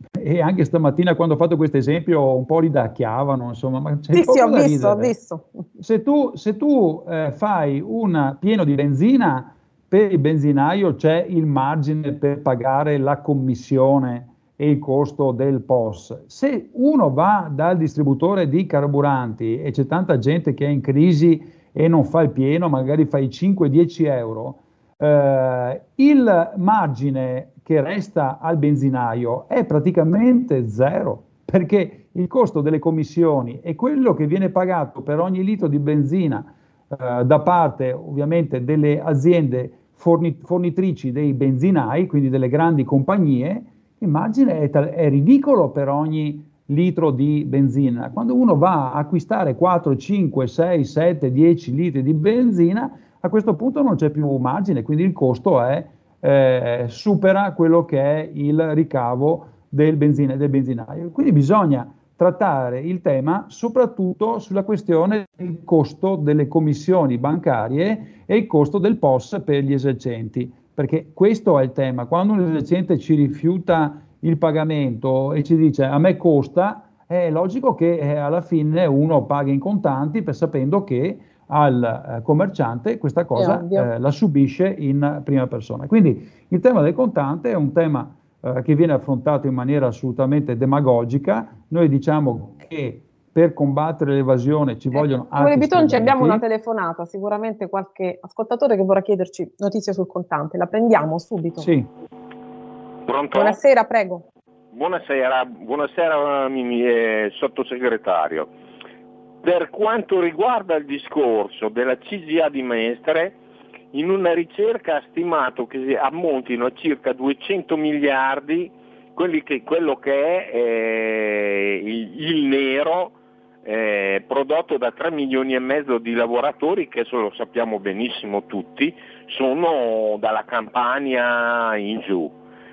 e anche stamattina quando ho fatto questo esempio un po' ridacchiavano, insomma. Ma sì, sì, ho visto, ho visto. Se tu, se tu eh, fai un pieno di benzina, per il benzinaio c'è il margine per pagare la commissione e il costo del POS. Se uno va dal distributore di carburanti e c'è tanta gente che è in crisi e non fa il pieno, magari fa i 5-10 euro, eh, il margine che resta al benzinaio è praticamente zero, perché il costo delle commissioni e quello che viene pagato per ogni litro di benzina eh, da parte ovviamente delle aziende fornitrici dei benzinai, quindi delle grandi compagnie, Immagine è, è ridicolo per ogni litro di benzina. Quando uno va a acquistare 4, 5, 6, 7, 10 litri di benzina, a questo punto non c'è più margine, quindi il costo è, eh, supera quello che è il ricavo del, benzina, del benzinaio. Quindi bisogna trattare il tema soprattutto sulla questione del costo delle commissioni bancarie e il costo del POS per gli esercenti perché questo è il tema. Quando un esercente ci rifiuta il pagamento e ci dice a me costa, è logico che eh, alla fine uno paghi in contanti per sapendo che al eh, commerciante questa cosa eh, la subisce in prima persona. Quindi il tema del contante è un tema eh, che viene affrontato in maniera assolutamente demagogica. Noi diciamo che per combattere l'evasione ci eh, vogliono altri Bitonci abbiamo una telefonata, sicuramente qualche ascoltatore che vorrà chiederci notizie sul contante. La prendiamo subito. Sì. Pronto? Buonasera, prego. Buonasera, buonasera eh, sottosegretario. Per quanto riguarda il discorso della CGA di Mestre, in una ricerca ha stimato che ammontino a circa 200 miliardi che, quello che è eh, il, il nero eh, prodotto da 3 milioni e mezzo di lavoratori che, lo sappiamo benissimo tutti, sono dalla Campania in giù.